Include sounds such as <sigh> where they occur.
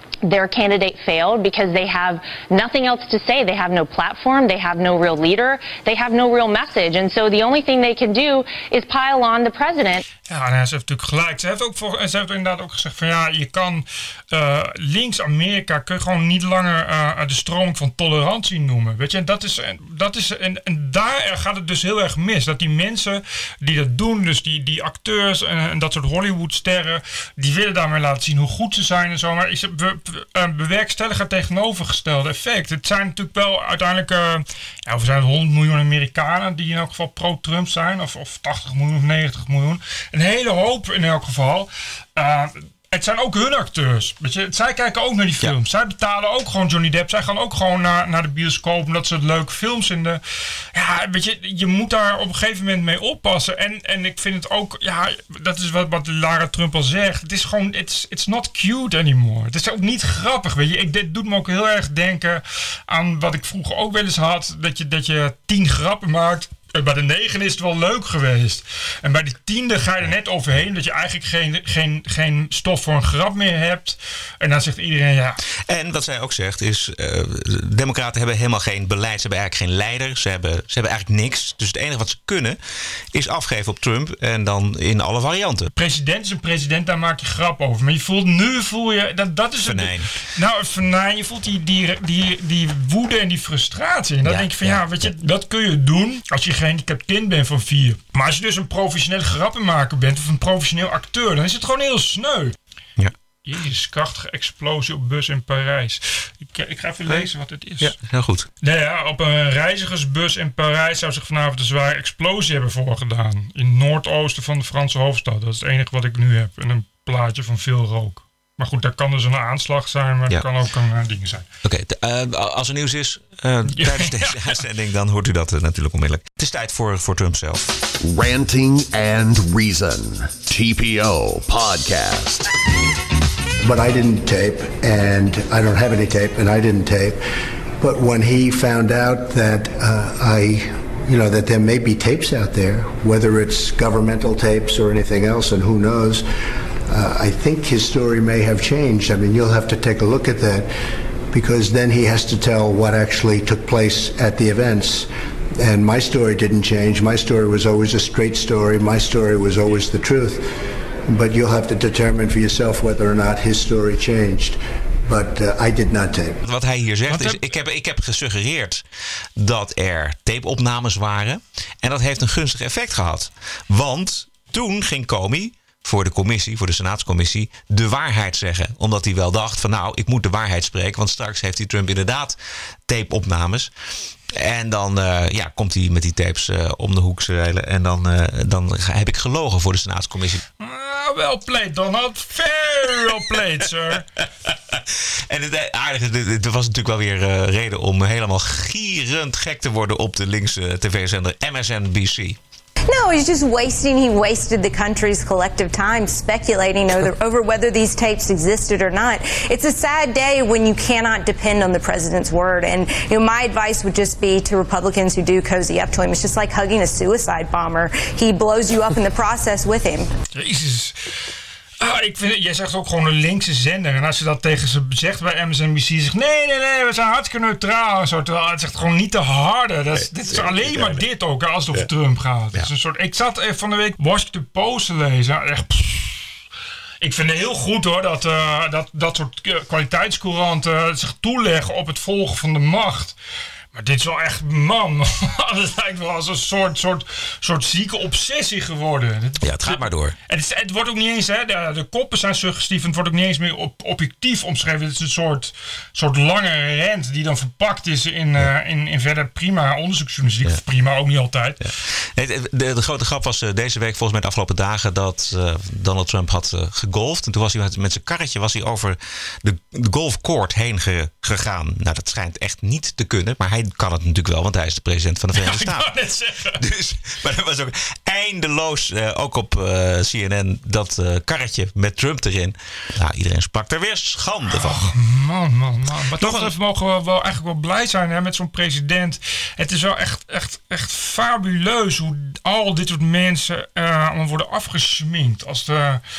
their candidate failed, because they have nothing else to say. They have no platform, they have no real leader, they have no real message. And so the only thing they can do is pile on the president. Ja, en ze heeft natuurlijk gelijk. Ze heeft, ook voor, ze heeft inderdaad ook gezegd van ja, je kan eh, links-Amerika gewoon niet langer eh, de stroming van tolerantie noemen. Weet je, en dat is, dat is en, en daar gaat het dus heel erg mis. Dat die mensen die dat doen, dus die, die acteurs en, dat soort Hollywoodsterren, die willen daarmee laten zien hoe goed ze zijn en zo. Maar is, we, eh, bewerkstelligen tegenovergestelde effect. Het zijn natuurlijk wel uiteindelijk, eh ja, zijn 100 miljoen Amerikanen die in elk geval pro-Trump zijn, of, of 80 miljoen of 90 miljoen. Een hele hoop in elk geval. Het zijn ook hun acteurs. Weet je, zij kijken ook naar die films. Zij betalen ook gewoon Johnny Depp. Zij gaan ook gewoon naar, naar de bioscoop omdat ze het leuke films vinden. Ja, weet je, je moet daar op een gegeven moment mee oppassen. En, en ik vind het ook, ja, dat is wat, wat Lara Trump al zegt. Het is gewoon, it's, it's not cute anymore. Het is ook niet grappig, weet je. Ik, dit doet me ook heel erg denken aan wat ik vroeger ook wel eens had. Dat je, dat je tien grappen maakt. En bij de negen is het wel leuk geweest. En bij de tiende ga je er net overheen. Dat je eigenlijk geen, geen, geen stof voor een grap meer hebt. En dan zegt iedereen ja. En wat zij ook zegt is, eh, democraten hebben helemaal geen beleid. Ze hebben eigenlijk geen leider. Ze hebben, ze hebben eigenlijk niks. Dus het enige wat ze kunnen is afgeven op Trump. En dan in alle varianten. President is een president, daar maak je grap over. Maar je voelt nu, voel je, dat, dat is. Venijn. Nou, een venijn, je voelt die, die, die, die woede en die frustratie. En dan Ja, denk je van ja, ja, weet je, dat kun je doen als je gehandicapt kind bent van vier. Maar als je dus een professioneel grappenmaker bent of een professioneel acteur, dan is het gewoon heel sneu. Ja. Jezus, krachtige explosie op bus in Parijs. Ik, ik ga even lezen wat het is. Ja, heel goed. Nou ja, op een reizigersbus in Parijs zou zich vanavond een zware explosie hebben voorgedaan. In het noordoosten van de Franse hoofdstad. Dat is het enige wat ik nu heb. En een plaatje van veel rook. Maar goed, dat kan dus een aanslag zijn, maar Ja. dat kan ook een uh, ding zijn. Oké, t- eh, als er nieuws is eh, <laughs> tijdens deze uitzending, dan hoort u dat natuurlijk onmiddellijk. Het is tijd voor, voor Trump zelf. Ranting and Reason. TPO Podcast. But I didn't tape, and I don't have any tape, and I didn't tape. But when he found out that uh, I, you know, that there may be tapes out there, whether it's governmental tapes or anything else, and who knows, uh, I think his story may have changed. I mean, you'll have to take a look at that because then he has to tell what actually took place at the events. And my story didn't change. My story was always a straight story. My story was always the truth. But you'll have to determine for yourself whether or not his story changed. but uh, I did not tape. Wat hij hier zegt Wat is: heb- ik heb, ik heb gesuggereerd dat er tapeopnames waren. En dat heeft een gunstig effect gehad. Want toen ging Comey voor de commissie, voor de Senaatscommissie, de waarheid zeggen. Omdat hij wel dacht: van nou, ik moet de waarheid spreken. Want straks heeft die Trump inderdaad tapeopnames. En dan eh, ja, komt hij met die tapes eh, om de hoek zeilen. En dan, eh, dan heb ik gelogen voor de Senaatscommissie. Ah, well played, Donald. Very well played, sir. <laughs> En het aardige, dit was natuurlijk wel weer reden om helemaal gierend gek te worden op de linkse tv-zender MSNBC. No, he's just wasting. He wasted the country's collective time speculating over, over whether these tapes existed or not. It's a sad day when you cannot depend on the president's word. And you know, my advice would just be to Republicans who do cozy up to him. It's just like hugging a suicide bomber. He blows you up in the process with him. Jezus. Ah, ik vind, jij zegt ook gewoon een linkse zender. En als je dat tegen ze zegt bij MSNBC, zegt nee, nee, nee, we zijn hartstikke neutraal. En zo, terwijl het zegt gewoon niet te harde. Dat is, dit is alleen maar dit ook, als het over Trump gaat. Een soort, ik zat eh, van de week Washington Post te lezen. Echt, pff. ik vind het heel goed hoor, dat eh, dat, dat soort eh, kwaliteitscouranten zich toeleggen op het volgen van de macht. Maar dit is wel echt, man, <laughs> het lijkt wel als een soort, soort, soort zieke obsessie geworden. Ja, het gaat maar door. en het, het wordt ook niet eens, hè, de, de koppen zijn suggestief en het wordt ook niet eens meer op, objectief omschreven. Het is een soort, soort lange rent die dan verpakt is in, eh, in, in verder prima onderzoeksjournalistiek. Of Prima ook niet altijd. Nee, de, de, de grote grap was eh, deze week, volgens mij de afgelopen dagen, dat eh, Donald Trump had eh, gegolfd. En toen was hij met, met zijn karretje was hij over de, de golfcourt heen ge- gegaan. Nou, dat schijnt echt niet te kunnen. Maar hij kan het natuurlijk wel, want hij is de president van de Verenigde Staten. wou net zeggen. <laughs> Dus, maar dat was ook eindeloos, eh, ook op eh, CNN, dat eh, karretje met Trump erin. Nou, iedereen sprak er weer schande van. Man, man, man. Maar toch een- mogen we wel eigenlijk wel blij zijn hè, met zo'n president. Het is wel echt, echt, echt fabuleus hoe al dit soort mensen worden afgesminkt. Als de